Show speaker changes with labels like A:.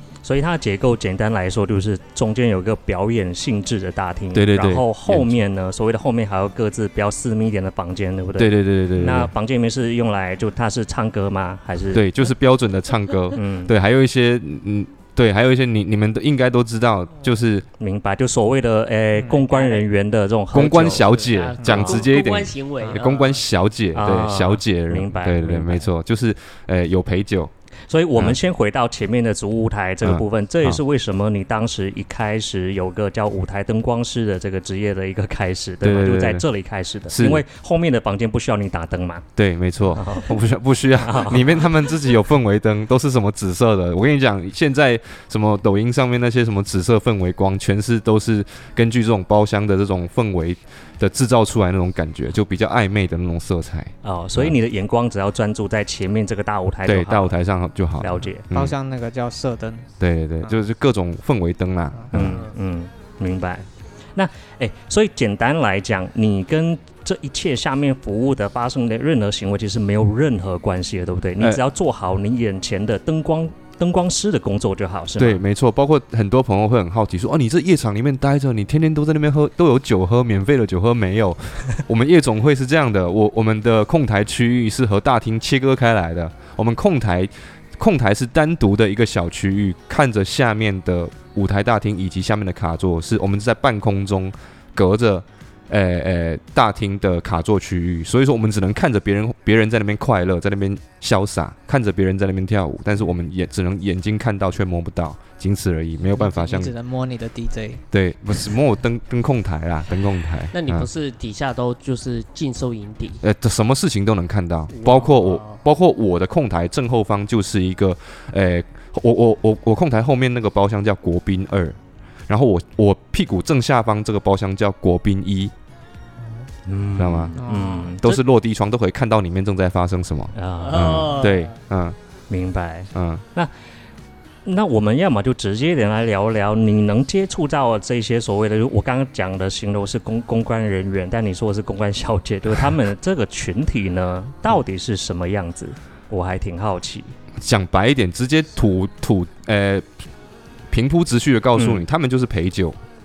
A: 所以它的结构简单来说，就是中间有一个表演性质的大厅，
B: 对对对，
A: 然后后面呢，所谓的后面还有各自比较私密一点的房间，对不对？
B: 对对对对对。
A: 那房间里面是用来就它是唱歌吗？还是？
B: 对，就是标准的唱歌。嗯，对，还有一些嗯，对，还有一些你你们都应该都知道，就是
A: 明白，就所谓的诶公关人员的这种
B: 公关小姐，讲直接一点，
C: 公关行为，
B: 公关小姐，对，小姐，
A: 明白，
B: 对对，没错，就是诶有陪酒。
A: 所以，我们先回到前面的主舞台这个部分，这也是为什么你当时一开始有个叫舞台灯光师的这个职业的一个开始，对吧？就在这里开始的，是因为后面的房间不需要你打灯嘛。
B: 对，没错，不需不需要，里面他们自己有氛围灯，都是什么紫色的。我跟你讲，现在什么抖音上面那些什么紫色氛围光，全是都是根据这种包厢的这种氛围。的制造出来那种感觉，就比较暧昧的那种色彩
A: 哦，所以你的眼光只要专注在前面这个大舞台，
B: 对大舞台上就好。
A: 了解，
D: 包厢那个叫射灯，
B: 对对对，就是各种氛围灯啦。
A: 嗯嗯，明白。那哎，所以简单来讲，你跟这一切下面服务的发生的任何行为，其实没有任何关系的，对不对？你只要做好你眼前的灯光。灯光师的工作就好，是吗？
B: 对，没错。包括很多朋友会很好奇说：“哦，你这夜场里面待着，你天天都在那边喝，都有酒喝，免费的酒喝没有？” 我们夜总会是这样的，我我们的控台区域是和大厅切割开来的。我们控台控台是单独的一个小区域，看着下面的舞台大厅以及下面的卡座，是我们是在半空中隔着。呃呃，大厅的卡座区域，所以说我们只能看着别人，别人在那边快乐，在那边潇洒，看着别人在那边跳舞，但是我们也只能眼睛看到，却摸不到，仅此而已，没有办法像。
D: 只能摸你的 DJ。
B: 对，不是摸我灯灯控台啦，灯控台。
C: 那你不是底下都就是尽收眼底？
B: 呃，什么事情都能看到，包括我，包括我的控台正后方就是一个，呃，我我我我控台后面那个包厢叫国宾二，然后我我屁股正下方这个包厢叫国宾一。知道吗？嗯，都是落地窗，都可以看到里面正在发生什么啊。嗯，对，嗯，
A: 明白。嗯，那那我们要么就直接点来聊聊，你能接触到这些所谓的，我刚刚讲的形容是公公关人员，但你说的是公关小姐，对他们这个群体呢，到底是什么样子？我还挺好奇。
B: 讲白一点，直接吐吐呃平铺直叙的告诉你，他们就是陪酒。